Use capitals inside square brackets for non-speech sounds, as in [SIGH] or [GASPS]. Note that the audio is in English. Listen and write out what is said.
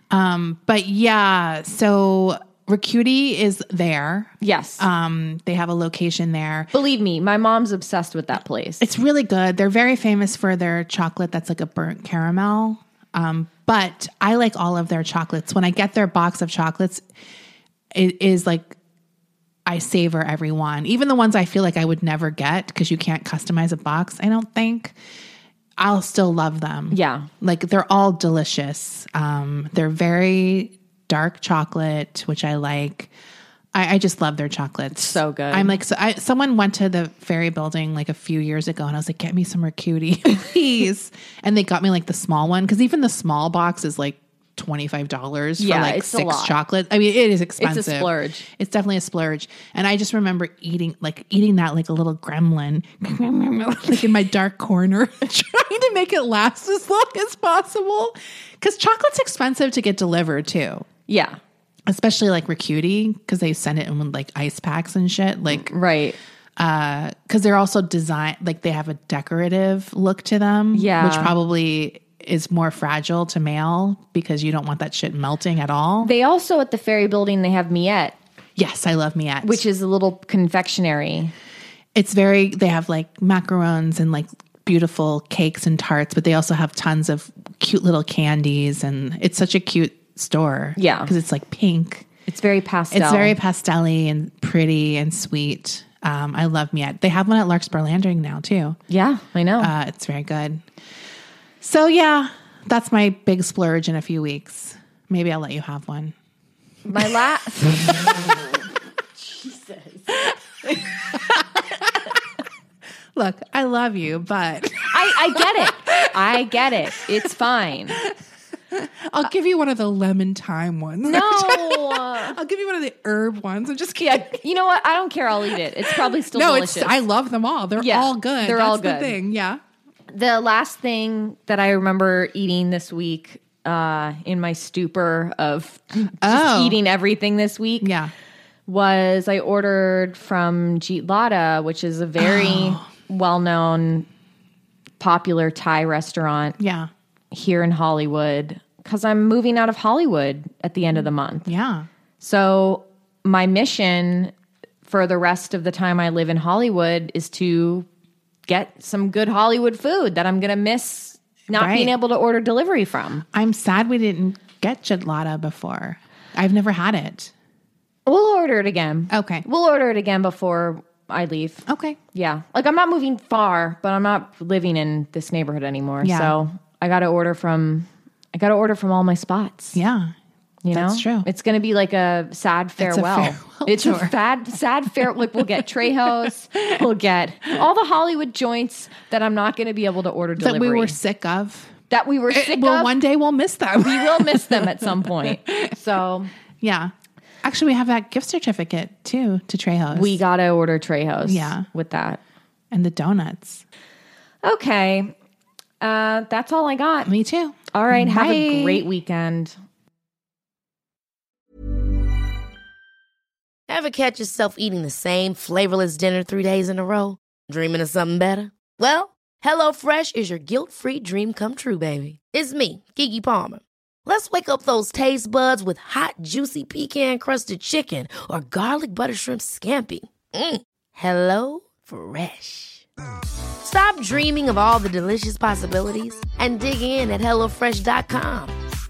Um, but yeah, so Racuti is there. Yes. Um, they have a location there. Believe me, my mom's obsessed with that place. It's really good. They're very famous for their chocolate that's like a burnt caramel. Um, but I like all of their chocolates. When I get their box of chocolates, it is like I savor every one, even the ones I feel like I would never get because you can't customize a box. I don't think I'll still love them. Yeah. like they're all delicious. Um, they're very dark chocolate, which I like. I, I just love their chocolates. So good. I'm like, so I, someone went to the ferry building like a few years ago, and I was like, get me some Racuti, [LAUGHS] please. and they got me like the small one because even the small box is like twenty five dollars for Yeah, like it's a six lot. chocolate. I mean, it is expensive. splurge. It's definitely a splurge. And I just remember eating like eating that like a little gremlin, [LAUGHS] like in my dark corner, [LAUGHS] trying to make it last as long as possible. Because chocolate's expensive to get delivered too, yeah. especially like Racuti because they send it in like ice packs and shit. Like Right. because they're also designed like they have a decorative look to them, Yeah. which probably is more fragile to mail because you don't want that shit melting at all. They also at the ferry building they have Miette, yes, I love Miette. which is a little confectionery. it's very they have like macarons and like beautiful cakes and tarts but they also have tons of cute little candies and it's such a cute store Yeah. because it's like pink It's very pastel. it's very pastelly and pretty and sweet um, i love miette they have one at larkspur landing now too Yeah, I know. uh, it's very good so yeah that's my big splurge in a few weeks maybe i'll let you have one my last look i love [LAUGHS] you but [LAUGHS] I, I get it. I get it. It's fine. i'll give you one of the lemon thyme ones [LAUGHS] No. I'll give you one of the herb ones. I'm just kidding. Yeah, you know what? I don't care. I'll eat it. It's probably still no, delicious. it's I love them all. They're Yeah, all good. they're That's all The good. thing, yeah. the last thing that I remember eating this week uh, in my stupor of [LAUGHS] just Oh. eating everything this week Yeah. was I ordered from Jeet Lada, which is a very [GASPS] well known, popular Thai restaurant Yeah. here in Hollywood because I'm moving out of Hollywood at the end of the month. Yeah. So, my mission for the rest of the time I live in Hollywood is to get some good Hollywood food that I'm going to miss not Right. being able to order delivery from. I'm sad we didn't get gelada before. I've never had it. We'll order it again. Okay. We'll order it again before I leave. Okay. Yeah. Like I'm not moving far, but I'm not living in this neighborhood anymore. Yeah. So, I got to order from I got to order from all my spots. Yeah. You know, That's true. It's going to be like a sad farewell. farewell [LAUGHS] It's a tour. sad, sad farewell. Like we'll get [LAUGHS] Trejo's, we'll get all the Hollywood joints that I'm not going to be able to order That delivery. we were sick of. Eh, that we were sick well, of. one day we'll miss them. we will miss them at some point. So [LAUGHS] yeah. Actually, we have that gift certificate too to Trejo's. we got to order Trejo's. Yeah. with that. and the donuts. Okay, uh, that's all I got. Me too. Mm-hmm. All right, have Bye. a great weekend. Ever catch yourself eating the same flavorless dinner three days in a row? Dreaming of something better? Well, HelloFresh is your guilt free dream come true, baby. It's me, Kiki Palmer. Let's wake up those taste buds with hot, juicy pecan crusted chicken or garlic butter shrimp scampi. Mm. Hello Fresh. Stop dreaming of all the delicious possibilities and dig in at HelloFresh.com.